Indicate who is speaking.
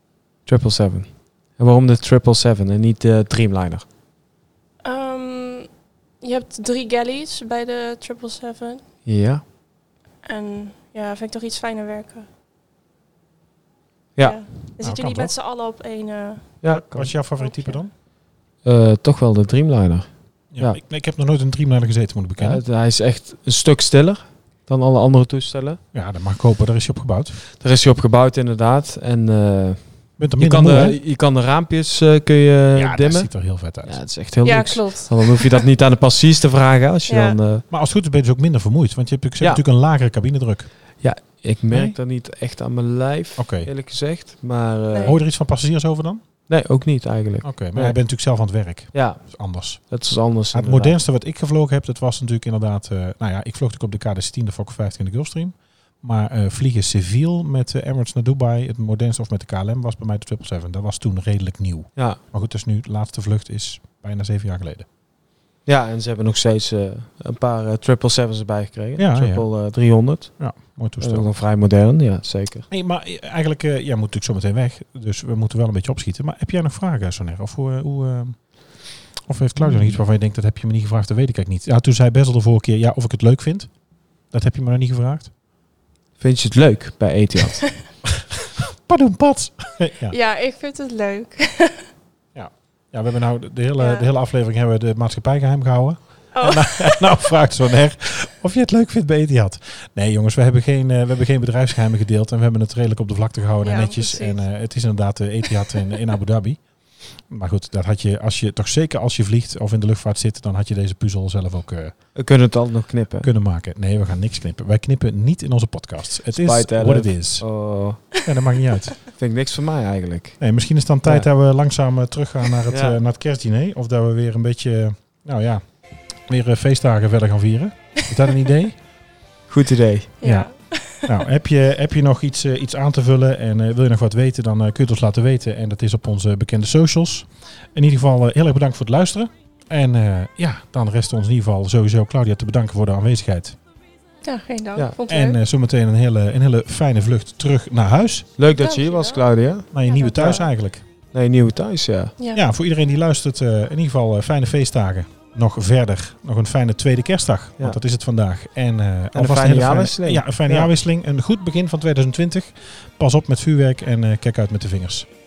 Speaker 1: 777. En waarom de 777 en niet de Dreamliner?
Speaker 2: Ehm, je hebt drie galleys bij de 777.
Speaker 1: Ja.
Speaker 2: En ja, vind ik toch iets fijner werken.
Speaker 1: Ja.
Speaker 2: Dan zit je
Speaker 3: kan
Speaker 2: niet
Speaker 3: toch?
Speaker 2: met z'n allen op één... eh,
Speaker 1: ja
Speaker 3: Wat is jouw favoriet type dan?
Speaker 1: Eh, toch wel de Dreamliner.
Speaker 3: Ja,
Speaker 1: Ja.
Speaker 3: Ik, ik heb nog nooit in een Dreamliner gezeten, moet ik
Speaker 1: Ja,
Speaker 3: bekennen.
Speaker 1: het- hij is echt een stuk stiller dan alle andere toestellen.
Speaker 3: Ja, dat mag ik hopen, daar is je op gebouwd. Je
Speaker 1: Daar is hij op gebouwd inderdaad. En eh,
Speaker 3: bent er
Speaker 1: je,
Speaker 3: minder
Speaker 1: kan
Speaker 3: moe, hè?
Speaker 1: de, je kan de raampjes eh, kun je
Speaker 3: Ja, dat
Speaker 1: dimmen.
Speaker 3: ziet er heel vet uit.
Speaker 1: Ja, het is echt heel
Speaker 2: ja,
Speaker 1: luxe.
Speaker 2: klopt.
Speaker 1: Dan hoef je dat niet aan de passies te vragen. Als je
Speaker 2: Ja.
Speaker 1: dan, eh,
Speaker 3: Maar als het goed is ben je dus ook minder vermoeid, want je hebt, natuurlijk- ze
Speaker 1: Ja.
Speaker 3: hebben natuurlijk een lagere cabinedruk.
Speaker 1: ik merk
Speaker 3: Nee?
Speaker 1: dat niet echt aan mijn lijf,
Speaker 3: Oké.
Speaker 1: eerlijk gezegd. Maar eh,
Speaker 2: Nee.
Speaker 3: Hoor je er iets van passagiers over dan?
Speaker 1: nee, ook niet eigenlijk.
Speaker 3: Oké, maar
Speaker 1: Nee.
Speaker 3: jij bent natuurlijk zelf aan het werk.
Speaker 1: Ja,
Speaker 3: Dat is anders.
Speaker 1: dat is anders.
Speaker 3: Ja, het
Speaker 1: inderdaad.
Speaker 3: modernste wat ik gevlogen heb, dat was natuurlijk inderdaad... eh, nou ja, ik vloog natuurlijk op de KDC-10, de Fokker 50 en de Gulfstream. Maar eh, vliegen civiel met eh, Emirates naar Dubai, het modernste of met de KLM, was bij mij de 777. Dat was toen redelijk nieuw.
Speaker 1: Ja.
Speaker 3: Maar goed, dus nu de laatste vlucht is bijna zeven jaar geleden.
Speaker 1: ja, en ze hebben nog steeds eh, een paar eh, 777's erbij gekregen.
Speaker 3: Ja, ja.
Speaker 1: Triple eh, 300.
Speaker 3: Mooi
Speaker 1: Dat is ook
Speaker 3: toestel.
Speaker 1: nog vrij modern, ja, zeker.
Speaker 3: Hey, maar eh, eigenlijk, eh, jij moet natuurlijk zo meteen weg. Dus we moeten wel een beetje opschieten. Maar heb jij nog vragen, Soner? Of, hoe, eh, hoe, eh, of heeft Claudia nog iets waarvan je denkt, dat heb je me niet gevraagd? Dat weet ik eigenlijk niet. Ja, toen zei Bessel de vorige keer, ja, of ik het leuk vind. Dat heb je me nog niet gevraagd.
Speaker 1: Vind je het leuk bij E Etihad?
Speaker 3: Pardon, pad. ja.
Speaker 2: Ja, ik vind het leuk.
Speaker 3: Ja, we hebben nou de- de hele,
Speaker 2: Ja.
Speaker 3: de hele aflevering hebben we de maatschappij geheim gehouden.
Speaker 2: Oh.
Speaker 3: En nou, nou vraagt zo'n her of je het leuk vindt bij Etihad. Nee jongens, we hebben geen, eh, we hebben geen bedrijfsgeheimen gedeeld. En we hebben het redelijk op de vlakte gehouden en
Speaker 2: Ja,
Speaker 3: netjes.
Speaker 2: precies.
Speaker 3: En eh, het is inderdaad de Etihad in, in Abu Dhabi. Maar goed, dat had je, als je, toch zeker als je vliegt of in de luchtvaart zit, dan had je deze puzzel zelf ook eh,
Speaker 1: We kunnen het altijd nog knippen.
Speaker 3: kunnen maken. Nee, we gaan niks knippen. Wij knippen niet in onze podcasts. Het is
Speaker 1: Spijt, hè,
Speaker 3: what it
Speaker 1: Lev.
Speaker 3: is.
Speaker 1: Oh,
Speaker 3: Ja, dat maakt niet uit.
Speaker 1: vind ik niks van mij eigenlijk.
Speaker 3: Nee, misschien is het dan tijd dat we langzaam eh, teruggaan naar het,
Speaker 1: Ja.
Speaker 3: eh, naar het kerstdiner. Of dat we weer een beetje, eh, nou ja, weer eh, feestdagen verder gaan vieren. Is dat een idee?
Speaker 1: Goed idee.
Speaker 3: Ja. nou, heb je, heb je nog iets, eh, iets aan te vullen en eh, wil je nog wat weten, dan eh, kun je het ons laten weten. En dat is op onze eh, bekende socials. In ieder geval eh, heel erg bedankt voor het luisteren. En eh, ja, dan rest ons in ieder geval sowieso Claudia te bedanken voor de aanwezigheid.
Speaker 2: Ja, geen dank.
Speaker 1: Ja.
Speaker 2: Vond het
Speaker 3: En
Speaker 2: leuk.
Speaker 3: eh, zometeen een hele, een hele fijne vlucht terug naar huis.
Speaker 1: Leuk dat je hier was, Claudia.
Speaker 3: Naar je
Speaker 2: Ja,
Speaker 3: nieuwe
Speaker 2: dat-
Speaker 3: thuis eigenlijk.
Speaker 1: Nee, nieuw thuis, ja.
Speaker 2: ja.
Speaker 3: eh, Ja, voor iedereen die luistert, eh, in ieder geval eh, fijne feestdagen. Nog verder, nog een fijne tweede kerstdag.
Speaker 1: Ja.
Speaker 3: Want dat is het vandaag. En, eh, alvast
Speaker 1: fijne
Speaker 3: hele
Speaker 1: jaarwisseling.
Speaker 3: Ja, een fijne
Speaker 1: Ja.
Speaker 3: jaarwisseling. Een goed begin van 2020. Pas op met vuurwerk en eh, kijk uit met de vingers.